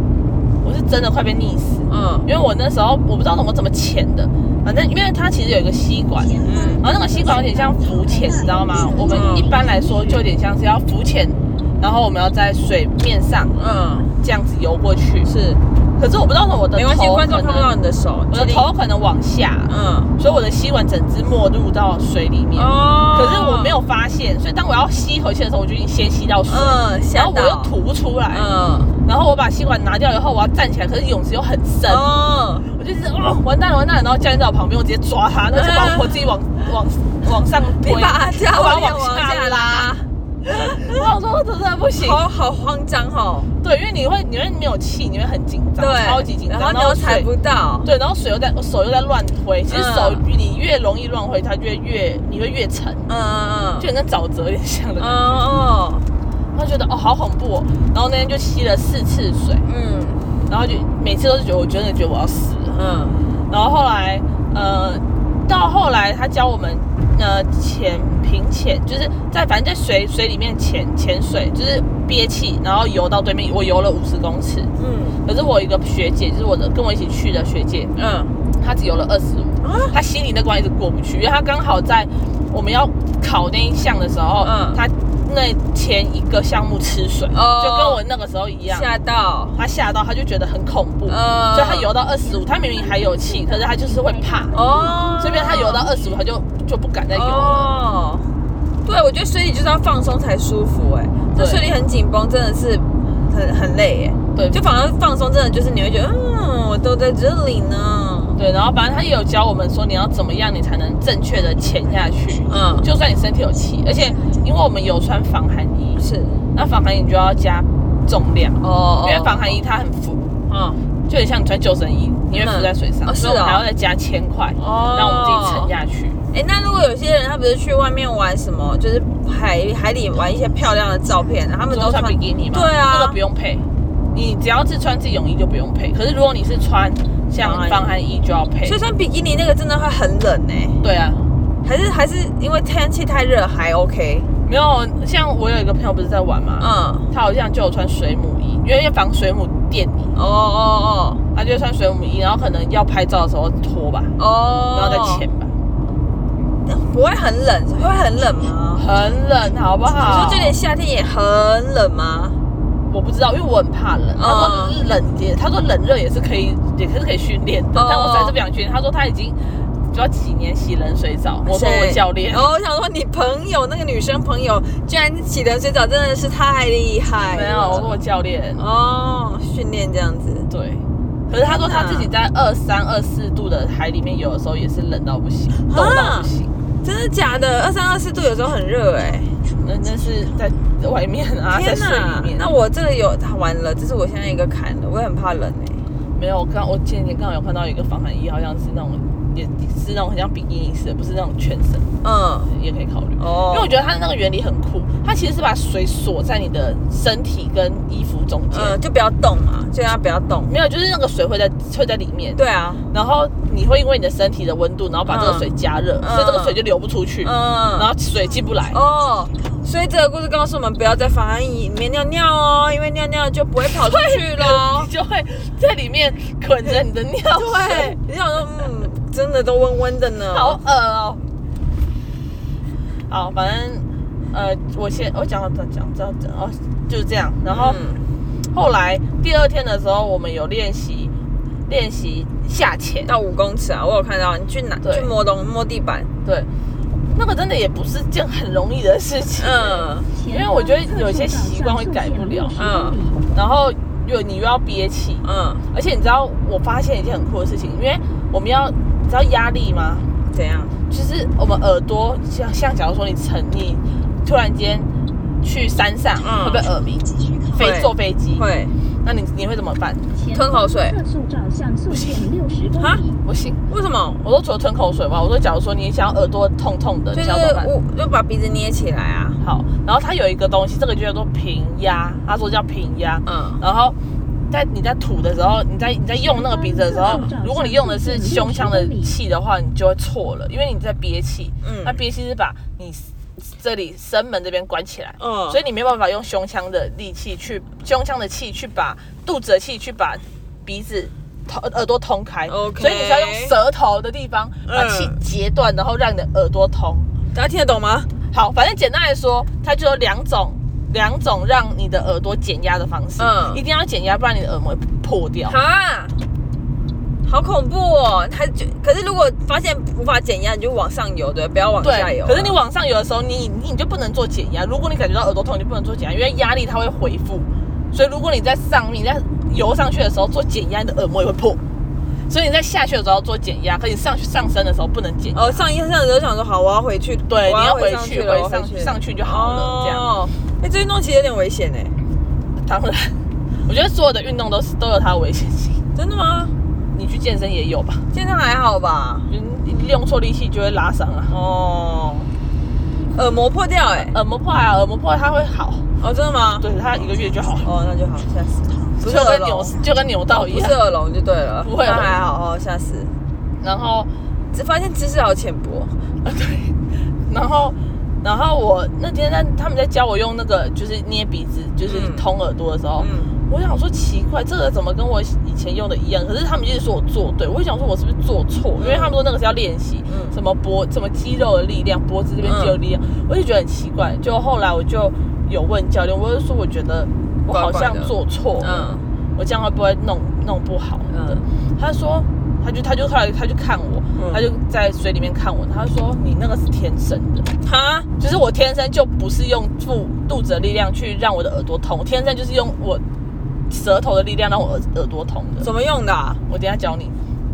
我是真的快被溺死，嗯因为我那时候我不知道我怎么潜的，反正因为它其实有一个吸管。嗯，然后那个吸管有点像浮潜，你知道吗？我们嗯一般来说就有点像是要浮潜，然后我们要在水面上嗯，这样子游过去。是，可是我不知道为什么我的没关系，头观众可看能不到你的手，我的头可能往下，嗯，所以我的吸管整只没入到水里面。哦，可是我没，有发现，所以当我要吸一口气的时候，我就已经先吸到水，嗯，然吓后我又到，吐不出来，嗯，然后我把吸管拿掉以后，我要站起来，可是泳池又很深，哦，我就是哦完蛋了完蛋了，然后教练在我旁边，我直接抓他，那就把我自己往往往上嗯你推，把它我把它往往下下拉拉，我想说真的不行，好好慌张哦，对，因为你会你会没有气，你会很紧张，对，超级紧张，然后你又踩不到，对，然后水又在手又在乱挥，其实嗯手你越容易乱挥，它就会越你会越沉，嗯嗯就很跟沼泽有点像嗯，的感觉。哦哦，他觉得哦好恐怖哦，然后那天就吸了四次水，嗯然后就每次都是觉得我真的觉得我要死了。嗯然后后来呃，到后来他教我们呃潜平潜，就是在反正在水水里面潜潜水，就是憋气，然后游到对面，我游了五十公尺。嗯可是我有一个学姐，就是我的跟我一起去的学姐，嗯，她只游了二十五，啊，她心里那关一直过不去，因为她刚好在我们要考那一项的时候，嗯她那前一个项目吃水，哦就跟我那个时候一样，吓到，她吓到，她就觉得很恐怖，嗯所以她游到二十五，她明明还有气，可是她就是会怕，哦，这边她游到二十五，她就就不敢再游了。哦，对，我觉得水里就是要放松才舒服哎、对这水里很紧绷，真的是很很累哎、对就反而放松，真的就是你会觉得，嗯，我都在这里呢。对，然后反正她也有教我们说你要怎么样，你才能正确的潜下去。嗯，就算你身体有气，而且因为我们有穿防寒衣，是那防寒衣你就要加重量，哦因为防寒衣它很浮，嗯就很像你穿救生衣，你会浮在水上，嗯哦所以我是们哦还要再加千块，哦让我们自己沉。下去。哎、那如果有些人他不是去外面玩什么，就是海海里玩一些漂亮的照片，他们你都说穿比基尼吗？对啊，那个不用配，你只要是穿自己泳衣就不用配。可是如果你是穿防像寒衣防寒衣就要配所以。穿比基尼那个真的会很冷哎、对啊，还是还是因为天气太热还 OK，没有像我有一个朋友不是在玩嘛，嗯，他好像就有穿水母衣，因为要防水母电你，哦哦他就会穿水母衣，然后可能要拍照的时候脱吧，哦哦，然后再潜吧。 不会很冷，会很冷吗？很冷，好不你好？说就连夏天也很冷吗？我不知道，因为我很怕冷。他说嗯冷也，他说冷热也是可以，也是可以训练的，哦但我实在是不想训练。他说他已经不知道几年洗冷水澡，我说我谁教练。然哦后我想说，你朋友那个女生朋友居然洗冷水澡，真的是太厉害了。没有，我说我教练。哦，训练这样子，对，可是他说他自己在二三、二四度的海里面游的时候也是冷到不行，啊冻到不行。真的假的？二三二四度有时候很热哎、那那是在外面啊，在天水里面。那我这个有完了，这是我现在一个坎了，我也很怕冷哎、没有，我刚我前几天刚好有看到一个防寒衣，好像是那种也是那种很像比基尼式的，不是那种全身，嗯，也可以考虑。哦，因为我觉得它的那个原理很酷，它其实是把水锁在你的身体跟衣服中间，嗯，就不要动嘛，就让它不要动。没有，就是那个水会在会在里面，对啊，然后你会因为你的身体的温度，然后把这个水加热，嗯所以这个水就流不出去，嗯，然后水进不来。哦，所以这个故事告诉我们不要在防寒衣里面尿尿哦，因为尿尿就不会跑出去喽 你。就会在里面捆着你的尿水对，，你想说，嗯，真的都温温的呢。好，恶哦。好，反正呃，我先我讲讲讲讲讲哦，就是这样。然后、嗯，后来第二天的时候，我们有练习练习下潜，到五公尺啊，我有看到你去哪对去摸东摸地板，对，那个真的也不是件很容易的事情。嗯，因为我觉得有些习惯会改不了。嗯然后又你又要憋气，嗯，而且你知道我发现一件很酷的事情，因为我们要你知道压力吗？怎样？就是我们耳朵像像假如说你沉你突然间去山上、嗯会不会耳鸣？飞会坐飞机，会那你你会怎么办？吞口水测速照相速限六十公哈里。不行，为什么？我都除了吞口水吧。我说假如说你想要耳朵痛痛的，就你是想要怎么办？我就把鼻子捏起来啊，好，然后它有一个东西，这个就叫做平压，他说叫平压。嗯，然后在你在吐的时候，你在你在用那个鼻子的时候，嗯如果你用的是胸腔的气的话，你就会错了，因为你在憋气。嗯那憋气是把你 s- 这里声门这边关起来，嗯所以你没办法用胸腔的力气去胸腔的气去把肚子的气去把鼻子。通耳朵通开 OK 所以你是要用舌头的地方把气嗯截断，然后让你的耳朵通。大家听得懂吗？好，反正简单来说，它就有两种两种让你的耳朵减压的方式。嗯一定要减压，不然你的耳膜会破掉。哈，啊好恐怖哦！它就可是如果发现无法减压，你就往上游，对，不要往下对游。，啊可是你往上游的时候，你你就不能做减压。如果你感觉到耳朵痛，你就不能做减压，因为压力它会回复。所以如果你在上面，你在游上去的时候做减压，你的耳膜也会破。所以你在下去的时候要做减压，可你上去上升的时候不能减压。哦，上一上的时候想说好，我要回去，对，我你要回回上去了我回上去上去就好了，这样。哦，哎，这运动其实有点危险哎，当然，我觉得所有的运动都是都有它的危险性。真的吗？你去健身也有吧？现在还好吧？就是你利用错力气就会拉伤啊。哦，耳膜破掉哎，耳膜破啊，耳膜破它会好，哦，真的吗？对，它一个月就好了，哦，那就好，吓死他，不是就耳跟聋扭，就跟扭到一不样是。耳聋就对了，不会那耳聋还好哦，吓死，然后只发现知识好浅薄，啊，对，然后，然后我那天在他们在教我用那个就是捏鼻子，就是嗯通耳朵的时候，嗯，我想说奇怪，这个怎么跟我以前用的一样？可是他们一直说我做对，我就想说我是不是做错？因为他们说那个是要练习，嗯什么脖什么肌肉的力量，脖子这边肌肉力量，我就觉得很奇怪。就后来我就有问教练，我就说我觉得我好怪怪像的做错了，嗯我这样会不会弄弄不好？嗯，他说，他就他就后来他就看我，嗯他就在水里面看我，他说你那个是天生的，哈，就是我天生就不是用腹肚子的力量去让我的耳朵痛，我天生就是用我舌头的力量让我耳耳朵痛的。怎么用的啊？我等一下教你。